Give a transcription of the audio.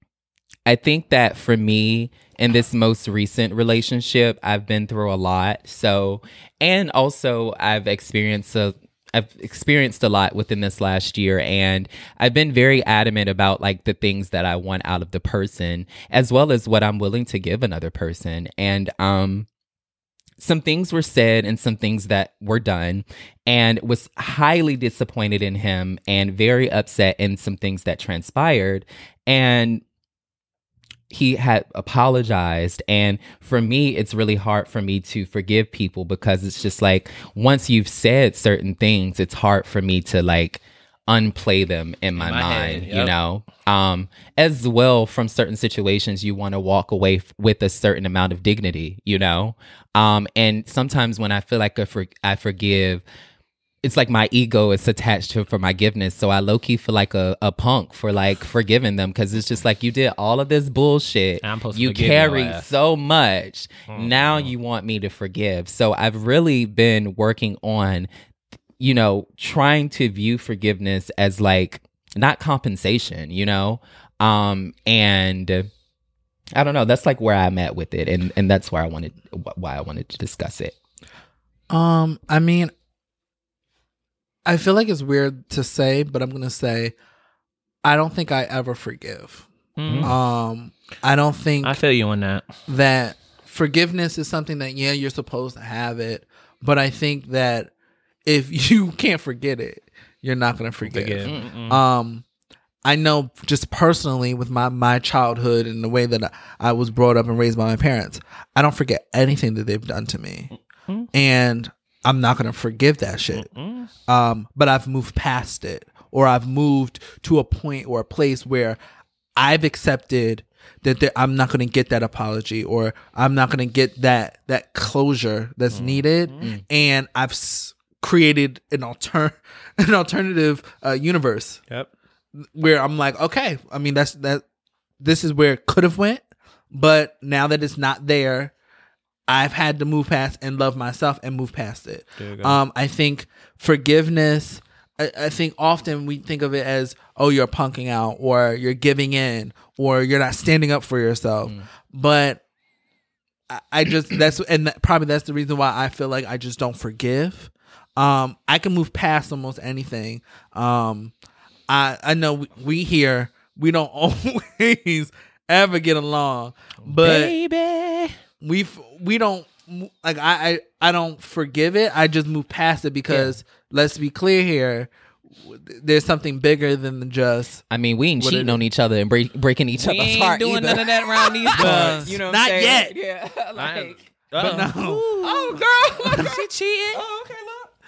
i think that for me in this most recent relationship i've been through a lot so and also i've experienced a I've experienced a lot within this last year and I've been very adamant about like the things that I want out of the person as well as what I'm willing to give another person and um some things were said and some things that were done and was highly disappointed in him and very upset in some things that transpired and he had apologized and for me it's really hard for me to forgive people because it's just like once you've said certain things it's hard for me to like unplay them in my, my head, mind you yep. know um as well from certain situations you want to walk away f- with a certain amount of dignity you know um and sometimes when i feel like I for- i forgive it's like my ego is attached to it for forgiveness. So I low key feel like a, a punk for like forgiving them because it's just like you did all of this bullshit. I'm supposed to you forgive oh, your carry ass. so much. Now Mm-hmm. you want me to forgive. So I've really been working on, you know, trying to view forgiveness as like not compensation, you know? Um, and I don't know. That's like where I'm at with it. And, and that's where I wanted, wh- why I wanted to discuss it. Um, I mean, I feel like it's weird to say, but I'm gonna say, I don't think I ever forgive. Mm. Um, I don't think I feel you on that. that forgiveness is something that yeah you're supposed to have it, but I think that if you can't forget it, you're not gonna forgive. Mm-mm. Um, I know just personally with my my childhood and the way that I, I was brought up and raised by my parents, I don't forget anything that they've done to me, Mhm. and I'm not gonna forgive that shit. Mm. Um, but I've moved past it, or I've moved to a point or a place where I've accepted that there, I'm not gonna get that apology, or I'm not gonna get that that closure that's needed, and I've s- created an alter an alternative uh, universe Mm-hmm. Yep. where I'm like, okay, I mean that's that this is where it could have went, but now that it's not there, I've had to move past and love myself and move past it. Um I think forgiveness I, I think often we think of it as, oh, you're punking out or you're giving in or you're not standing up for yourself. But I, I just that's and that, probably that's the reason why I feel like I just don't forgive. Um I can move past almost anything. Um I I know we, we here we don't always ever get along, but Baby. we f- we don't like I, I I don't forgive it. I just move past it because let's be clear here, there's something bigger than just I mean, we ain't cheating on each other and break, breaking each We other's ain't heart doing either. none of that around these parts. Uh, You know, what Not I'm saying? yet. Yeah, like, but oh, girl, she cheating. oh, okay, look.